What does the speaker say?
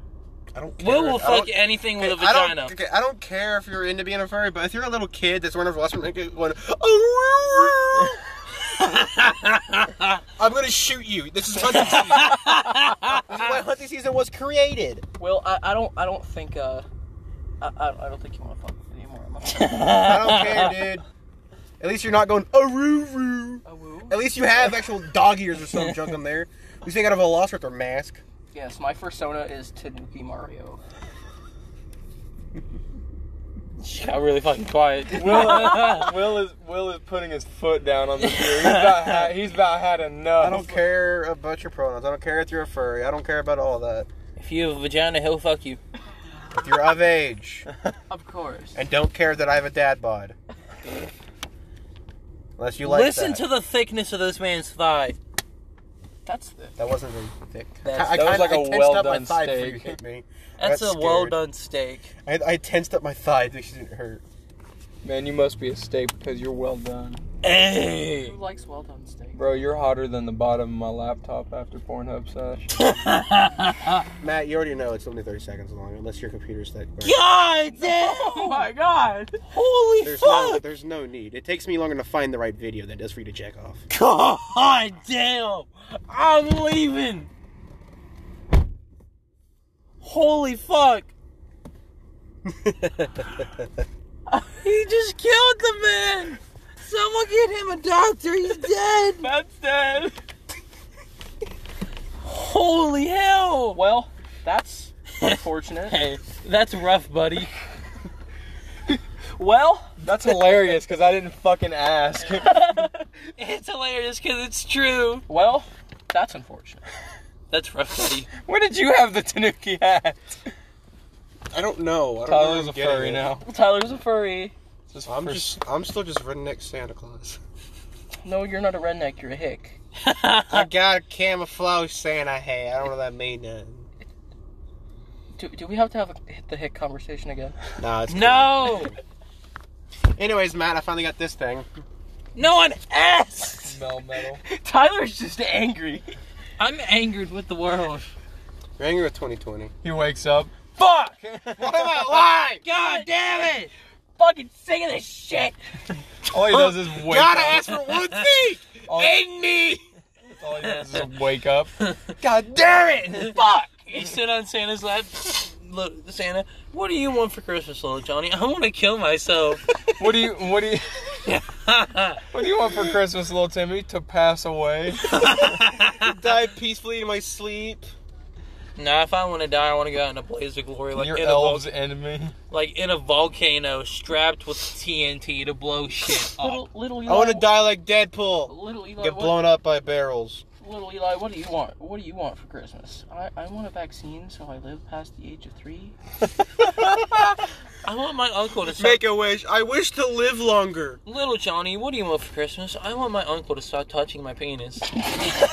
I don't. Care. Will will I don't- fuck anything with a I don't, vagina. okay, I don't care if you're into being a furry, but if you're a little kid that's wearing a Velociraptor going, "Oh, I'm gonna shoot you. This is hunting season. this is why hunting season was created. Will, I, I don't I don't think uh I, I, I don't think you want to fuck with me anymore. I'm not- I don't care, dude. At least you're not going "Oh, aroo roo. A woo? At least you have actual dog ears or some junk on there. You still got a Velociraptor mask. Yes, my persona is Tanuki Mario. She got really fucking quiet. Will, Will is Will is putting his foot down on the deer. He's about had, he's about had enough. I don't care about your pronouns. I don't care if you're a furry. I don't care about all that. if you have a vagina, he'll fuck you. If you're of age Of course. and don't care that I have a dad bod. Unless you like Listen that. to the thickness of this man's thigh. That's the That wasn't really thick. That's- I, that was kinda- like a I tensed well up my done thigh before you steak. hit me. That's a got well scared. done steak. I, I tensed up my thigh because she didn't hurt. Man, you must be a steak because you're well done, Hey. who likes well done steak? bro. You're hotter than the bottom of my laptop after Pornhub sesh. Matt, you already know it's only 30 seconds long, unless your computer's that quick. God damn! Oh my god! Holy There's no, fuck! there's no need. It takes me longer to find the right video than it does for you to check off. God damn! I'm leaving! Holy fuck! He just killed the man! Someone get him a doctor, he's dead! That's dead! Holy hell! Well, that's unfortunate. Hey, that's rough, buddy. well, That's hilarious because I didn't fucking ask. It's hilarious because it's true. well, that's unfortunate. That's rough, buddy. Where did you have the Tanuki hat? I don't know. I don't know Tyler's where a I'm getting furry it. now. Tyler's a furry. Just I'm for- just, I'm still just redneck Santa Claus. No, you're not a redneck. You're a hick. I got a camouflage Santa hat. I don't know that mean nothing. Do, do we have to have a, hit the hick conversation again? No, it's no, cool. Anyways, Matt, I finally got this thing. no one asked. smell metal. Tyler's just angry. I'm angered with the world. You're angry with 2020. He wakes up. Fuck! What am I lying? God damn it! Fucking sing of this shit. All he does is wake Gotta up. ask for one thing. All, Aid me. all he does is wake up. God damn it. Fuck! You sit on Santa's lap. Look, Santa, what do you want for Christmas, little Johnny? I want to kill myself. What do you? What do you? What do you want for Christmas, little Timmy? To pass away? Die peacefully in my sleep. Nah, if I want to die, I want to go out in a blaze of glory, like Your in elves a enemy. vol- like in a volcano, strapped with TNT to blow shit up. Little, little Eli. I want to die like Deadpool. Little Eli. Get Oh. what- blown up by barrels. Little Eli, what do you want? What do you want for Christmas? I, I want a vaccine so I live past the age of three. I want my uncle to start. Make a wish. I wish to live longer. Little Johnny, what do you want for Christmas? I want my uncle to stop touching my penis.